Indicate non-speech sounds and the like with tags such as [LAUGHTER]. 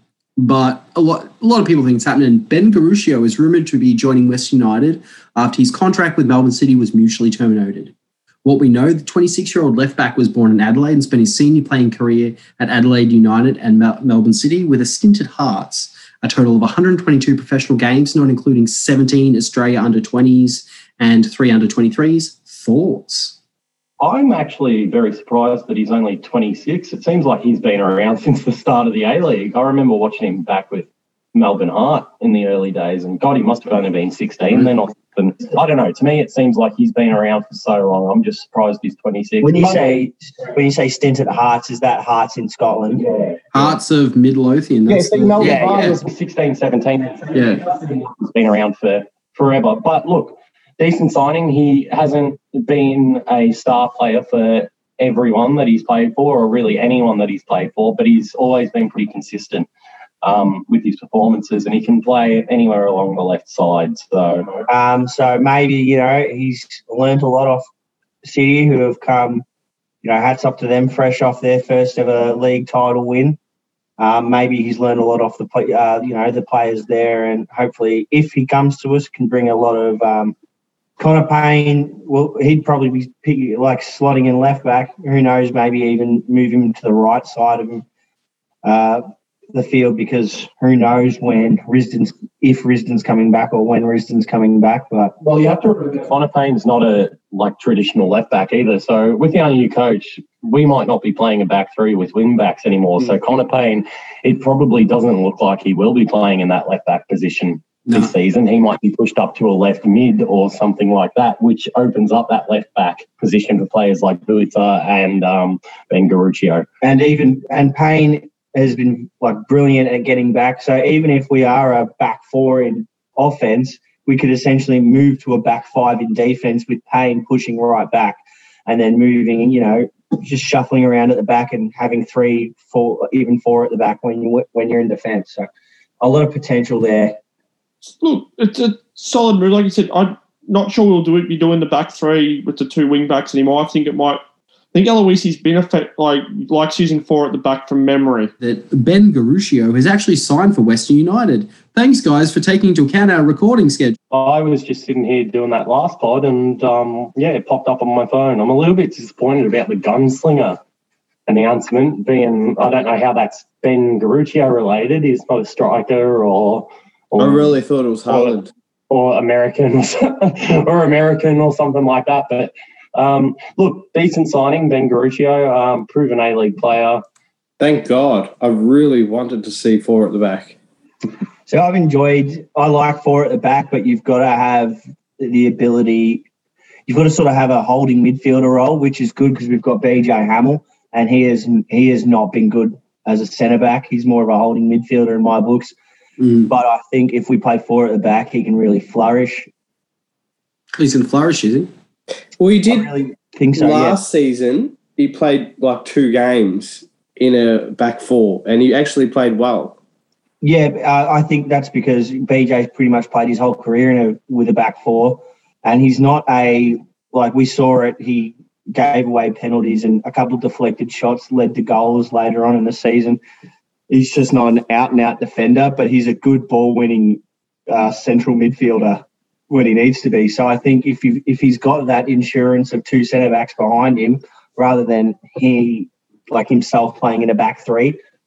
but a lot, a lot of people think it's happening. Ben Garuccio is rumored to be joining West United after his contract with Melbourne City was mutually terminated. What we know, the 26 year old left back was born in Adelaide and spent his senior playing career at Adelaide United and Mel- Melbourne City with a stint at Hearts, a total of 122 professional games, not including 17 Australia under 20s and three under 23s. Thoughts? I'm actually very surprised that he's only 26. It seems like he's been around [LAUGHS] since the start of the A League. I remember watching him back with Melbourne Heart in the early days, and God, he must have only been 16 then. Or something. I don't know. To me, it seems like he's been around for so long. I'm just surprised he's 26. when you But- say when you say stint at Hearts, is that Hearts in Scotland? yeah, Hearts of Midlothian. yeah, That's see, the- Melbourne yeah, Heart yeah. was 16, 17. Yeah. He's been around for forever. But look, decent signing. He hasn't been a star player for everyone that he's played for, or really anyone that he's played for, but he's always been pretty consistent um, with his performances, and he can play anywhere along the left side. So Um, so maybe you know he's learnt a lot off City, who have come. You know, hats off to them, fresh off their first ever league title win. Um, maybe he's learned a lot off the uh, you know the players there, and hopefully, if he comes to us, can bring a lot of um, Connor Pain. Well, he'd probably be pick, like slotting in left back. Who knows? Maybe even move him to the right side of him, uh, the field because who knows when Risdon's if Risdon's coming back or when Risdon's coming back. But Well, you have to remember Connor Pain's not a like traditional left back either. So with our new coach, we might not be playing a back three with wing backs anymore. So Connor Payne, it probably doesn't look like he will be playing in that left back position No. this season. He might be pushed up to a left mid or something like that, which opens up that left back position for players like Buita and um, Ben Garuccio. and even and Pain has been like brilliant at getting back. So even if we are a back four in offense, we could essentially move to a back five in defense with Pain pushing right back, and then moving, you know, just shuffling around at the back and having three, four, even four at the back when you when you're in defense. So a lot of potential there. Look, it's a solid move. Like you said, I'm not sure we'll do it, be doing the back three with the two wing backs anymore. I think it might. I think Aloisi's been effect, like likes using four at the back from memory. that Ben Garuccio has actually signed for Western United. Thanks, guys, for taking into account our recording schedule. I was just sitting here doing that last pod, and um, yeah, it popped up on my phone. I'm a little bit disappointed about the gunslinger announcement being. I don't know how that's Ben Garuccio related. He's not a striker or. Or I really thought it was Haaland. or American [LAUGHS] or American or something like that. But um, look, decent signing, Ben Garuccio, um, proven A League player. Thank God. I really wanted to see four at the back. [LAUGHS] So I've enjoyed. I like four at the back, but you've got to have the ability. You've got to sort of have a holding midfielder role, which is good because we've got BJ Hamill, and he has he has not been good as a centre back. He's more of a holding midfielder in my books. Mm. But I think if we play four at the back, he can really flourish. He's going to flourish, is he? Well, he I did really think so. last season. He played like two games in a back four, and he actually played well. Yeah, yeah. Uh, I think that's because BJ's pretty much played his whole career in a, with a back four, and he's not a like we saw it. He gave away penalties and a couple of deflected shots led to goals later on in the season. He's just not an out and out defender, but he's a good ball winning uh, central midfielder when he needs to be. So I think if you if he's got that insurance of two centre backs behind him, rather than he like himself playing in a back three,